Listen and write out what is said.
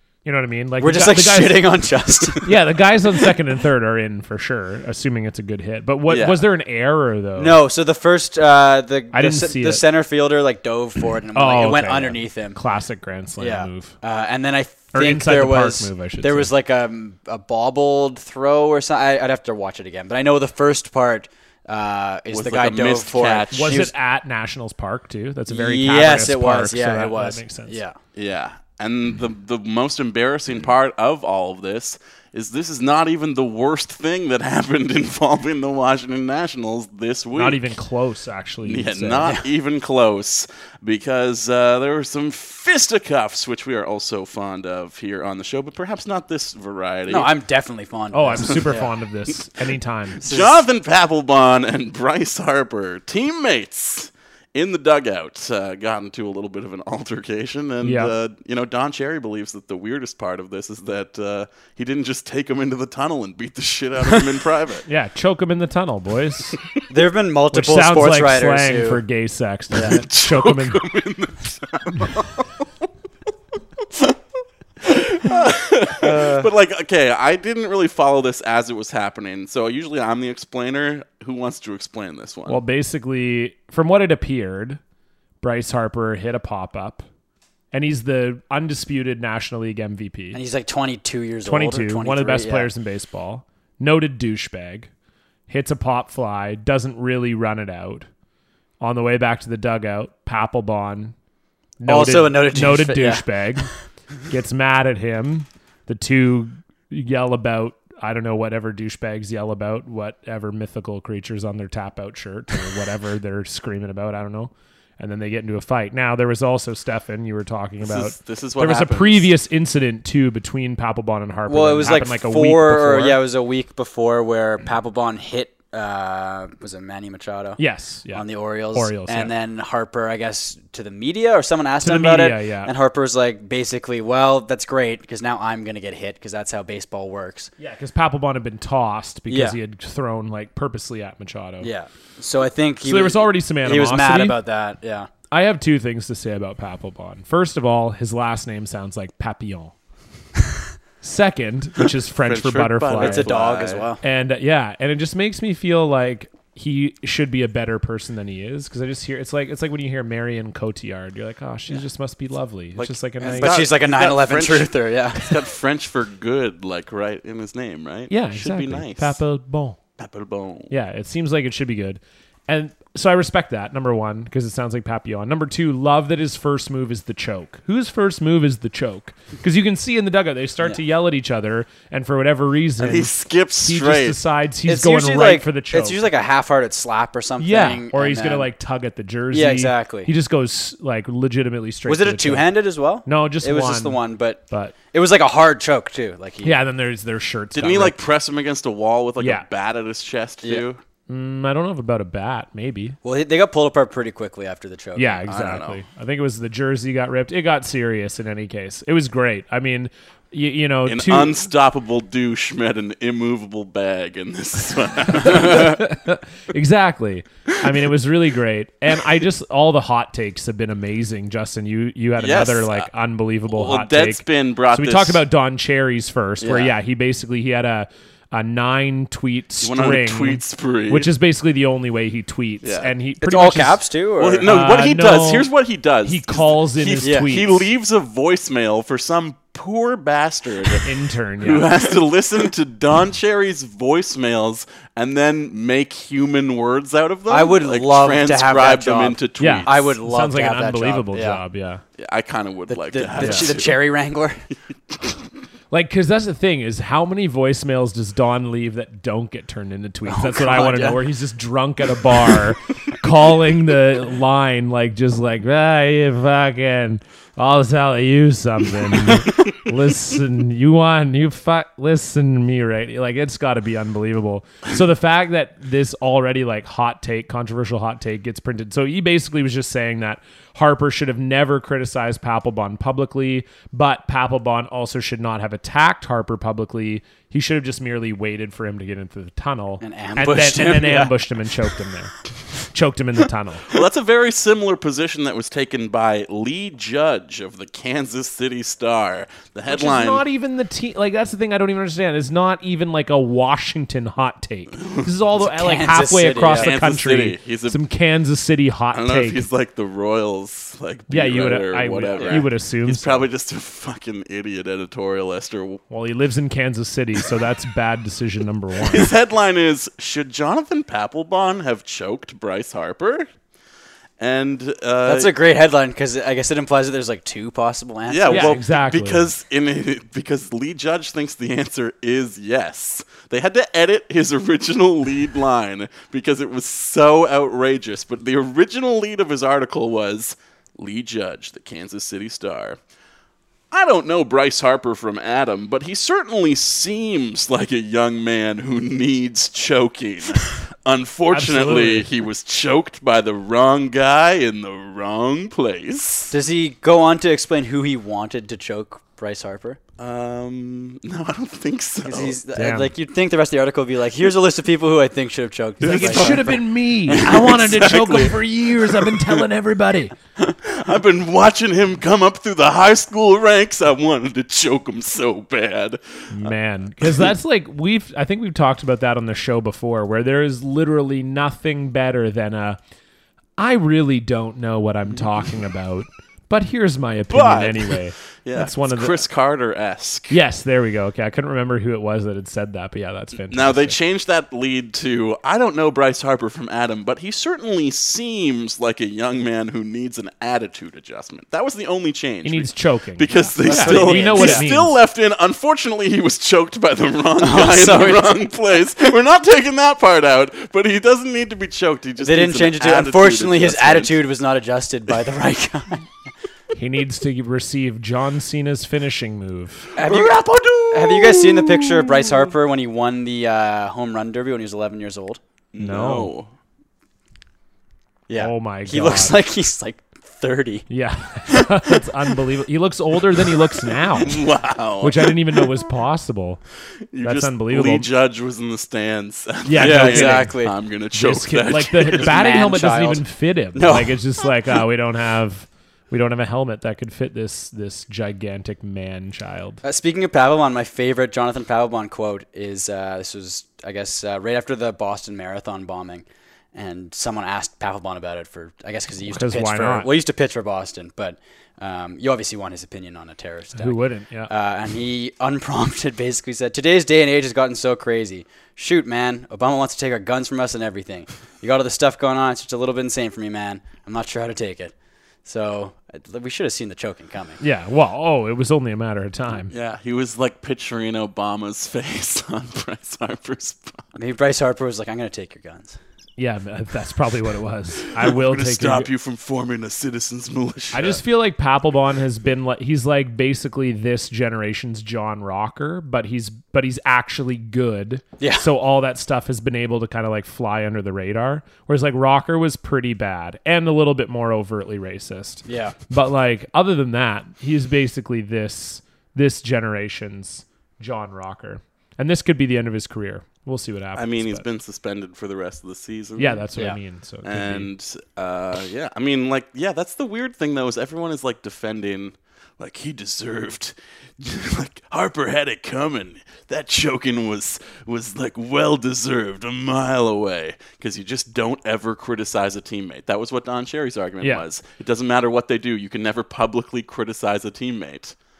You know what I mean? Like We're the just guy- like the guys- shitting on Justin. Yeah, the guys on second and third are in for sure, assuming it's a good hit. But what Yeah. was there an error though? No, so the first uh, the I the, didn't ce- see the it. center fielder like dove for it and Oh, like, it went okay, yeah. underneath him. classic grand slam yeah, move. Uh, and then I Or think inside there the park was move, I should there say. was like a, a bobbled throw or something. I, I'd have to watch it again, but I know the first part uh, is Was the like a guy dove missed for catch. it. Was He it at Nationals Park too? That's a very yes, cavernous it was. park, yeah, so that- it was. That makes sense. Yeah, Yeah. And the the most embarrassing part of all of this is this is not even the worst thing that happened involving the Washington Nationals this week. not even close actually. you'd Yeah, say. not even close because uh, there were some fisticuffs, which we are also fond of here on the show, but perhaps not this variety. no, I'm definitely fond. Oh, of I'm this. super fond of this. Anytime. Jonathan Papelbon and Bryce Harper, teammates in the dugout, uh, got into a little bit of an altercation. And, Yeah. uh, you know, Don Cherry believes that the weirdest part of this is that uh, he didn't just take him into the tunnel and beat the shit out of him in private. Yeah, choke him in the tunnel, boys. There have been Which multiple sounds sports like writers slang who, for gay sex. doesn't it? choke him in. but like okay i didn't really follow this as it was happening so usually i'm the explainer who wants to explain this one Well, basically, from what it appeared, Bryce Harper hit a pop up, and he's the undisputed National League MVP. and he's like 22 years old. 22, or one 23, of the best yeah. players in baseball, noted douchebag, hits a pop fly, doesn't really run it out. On the way back to the dugout, Papelbon, noted, Also a noted doucheba- yeah. douchebag, gets mad at him. The two yell about, I don't know, whatever douchebags yell about, whatever mythical creatures on their tap out shirt or whatever they're screaming about, I don't know. And then they get into a fight. Now, there was also Stefan, you were talking about. is- this is what uh, There was happens. a previous incident, too, between Papelbon and Harper. Well, that it was like, happened, four a week or before. Mm. yeah, it was a week before where Papelbon hit uh was it Manny Machado? Yes. Yeah. On the Orioles, Orioles, and yeah. then Harper, I guess, to the media or someone asked To him the about it, media, yeah. and Harper's like, basically, well, that's great because now I'm gonna get hit because that's how baseball works. Yeah, because Papelbon had been tossed because Yeah. he had thrown like purposely at Machado. Yeah, so I think he So there was already some he was mad animosity. about that. Yeah, I have two things to say about Papelbon. First of all, his last name sounds like Papillon. Second, which is French, French for for butterfly. butterfly. it's a dog Why? as well. and uh, yeah, and it just makes me feel like he should be a better person than he is because I just hear it's like it's like when you hear Marion Cotillard, you're like, oh, she just must be lovely. It's just like a nice. and But Got- she's like a he's got 9/11 French- truther. Yeah, it's got french for good like right in his name right yeah, It should exactly. be nice Papelbon. Papelbon. Yeah, it seems like it should be good. And so I respect that, number one, because it sounds like Papillon. Number two, love that his first move is the choke. Whose first move is the choke? Because you can see in the dugout, they start to yell at each other, and for whatever reason, he skips he just straight decides he's it's going usually right like for the choke. It's usually like a half-hearted slap or something. yeah, or and he's going to then- like tug at the jersey. Yeah, exactly. He just goes like legitimately straight. Was to it a the choke. two-handed as well? No, just it was one. just the one, but But it was like a hard choke too. Like he, yeah, then there's their shirts. didn't got he ripped. like press him against a wall with like Yeah. a bat at his chest too Mm, I don't know if about a bat, maybe. Well, he- they got pulled apart pretty quickly after the choke. Yeah, exactly. I, think it was the jersey got ripped. It got serious in any case. It was great. I mean, you, you know, an two, unstoppable douche met an immovable bag and this is what happened. exactly. I mean, it was really great. And I just all the hot takes have been amazing. Justin, you you had Yes. uh, another like unbelievable well hot take. Deadspin brought So we this- talked about Don Cherry's first, where Yeah. yeah, he basically he had a a nine tweet went on a string, tweet spree. which is basically the only way he tweets, Yeah. and he It's pretty all much is- caps too. Or? Well, he- no, Uh, what he no. does, here's what he does. He calls in he, his yeah, tweets. He leaves a voicemail for some poor bastard intern. who Yeah. has to listen to Don Cherry's voicemails and then make human words out of them. I would like, love to have that transcribe them job. into tweets. Yeah, I would love Sounds to like have an that job. unbelievable Yeah. job. Yeah. I kind of would like the, to have the- that. the too. cherry wrangler. Like, because that's the thing is how many voicemails does Don leave that don't get turned into tweets? that's what I Oh, God, want to yeah. know. Where he's just drunk at a bar, calling the line like just like, hey, you fucking, I'll tell you something. listen, you want you fuck, listen to me right? Like, it's got to be unbelievable. So the fact that this already like hot take, controversial hot take gets printed. So he basically was just saying that Harper should have never criticized Papelbon publicly, but Papelbon also should not have attacked Harper publicly. He should have just merely waited for him to get into the tunnel And ambushed then, him, and then yeah. ambushed him and choked him there, choked him in the tunnel. Well, that's a very similar position that was taken by Lee Judge of the Kansas City Star. The Which is headline not even the team. Like that's the thing I don't even understand. It's not even like a Washington hot take. This is all the, like Kansas halfway City, across yeah. the Kansas country. City. He's a- some Kansas City hot I don't know if take. he's like the Royals, like Yeah, you would- beat writer or I would- whatever. you would assume he's so. probably just a fucking idiot editorialist. Or well, he lives in Kansas City, so that's bad decision number one. his headline is: Should Jonathan Papelbon have choked Bryce Harper? And uh, That's a great headline because I guess it implies that there's like two possible answers. yeah, Yeah, well, exactly. Because in because Lee Judge thinks the answer is yes. They had to edit his original lead line because it was so outrageous. But the original lead of his article was Lee Judge, the Kansas City Star. I don't know Bryce Harper from Adam, but he certainly seems like a young man who needs choking. Unfortunately, Absolutely. he was choked by the wrong guy in the wrong place. Does he go on to explain who he wanted to choke Bryce Harper? Um, no, I don't think so. 'Cause he's uh, Damn. like you'd think the rest of the article would be like, here's a list of people who I think should have choked. Like, Bryce it should have been me. I wanted to choke him for years. I've been telling everybody. I've been watching him come up through the high school ranks. I wanted to choke him so bad. Man, because that's like we've I think we've talked about that on the show before, where there is literally nothing better than a I really don't know what I'm talking about, but here's my opinion But- anyway. Yeah, that's one it's of the Chris Carter esque. Yes, there we go. Okay, I couldn't remember who it was that had said that, but yeah, that's fantastic. Now they changed that lead to I don't know Bryce Harper from Adam, but he certainly seems like a young man who needs an attitude adjustment. That was the only change. he needs choking. because they Yeah, still we know what he it means. Oh, still left in. Unfortunately, he was choked by the wrong guy sorry. in the wrong place. We're not taking that part out, but he doesn't need to be choked. He just they didn't needs an change it to. attitude Unfortunately, his adjustment. attitude was not adjusted by the right guy. he needs to receive John Cena's finishing move. have, you, have you guys seen the picture of Bryce Harper when he won the uh, home run derby when he was 11 years old? No. Yeah. Oh my He looks God. like he's like 30. Yeah. that's unbelievable. He looks older than he looks now, Wow. which I didn't even know was possible. You that's just- unbelievable. Lee Judge was in the stands. Yeah, no kidding. Exactly. I'm gonna choke Just kid- that. like the batting man helmet child. doesn't even fit him. No. Like it's just like, oh, we don't have we don't have a helmet that could fit this this gigantic man child. Uh, speaking of Pavlon, my favorite Jonathan Pavlon quote is uh, this was, I guess, uh, right after the Boston Marathon bombing, and someone asked Pavlon about it for, I guess, because he used to 'Cause pitch why for, not? well, he used to pitch for Boston, but um, you obviously want his opinion on a terrorist attack. Who wouldn't? Yeah. Uh, and he, unprompted, basically said, "Today's day and age has gotten so crazy. Shoot, man, Obama wants to take our guns from us and everything. You got all this stuff going on. It's just a little bit insane for me, man. I'm not sure how to take it." So uh, we should have seen the choking coming. yeah. Well, oh, it was only a matter of time. yeah, he was like picturing Obama's face on Bryce Harper's body. Maybe Bryce Harper was like, "I'm going to take your guns." Yeah, man, that's probably what it was. I will I'm gonna take stop your- you from forming a citizens militia. I just feel like Papelbon has been like he's like basically this generation's John Rocker, but he's but he's actually good. Yeah. So all that stuff has been able to kind of like fly under the radar, whereas like Rocker was pretty bad and a little bit more overtly racist. Yeah. But like other than that, he's basically this this generation's John Rocker, and this could be the end of his career. We'll see what happens. I mean, he's he's been suspended for the rest of the season. yeah, that's what Yeah. I mean. So it could be- and uh, yeah, I mean, like, yeah, that's the weird thing though is everyone is like defending, like he deserved, like Harper had it coming. That choking was was like well deserved, a mile away, because you just don't ever criticize a teammate. That was what Don Cherry's argument Yeah. was. It doesn't matter what they do, you can never publicly criticize a teammate.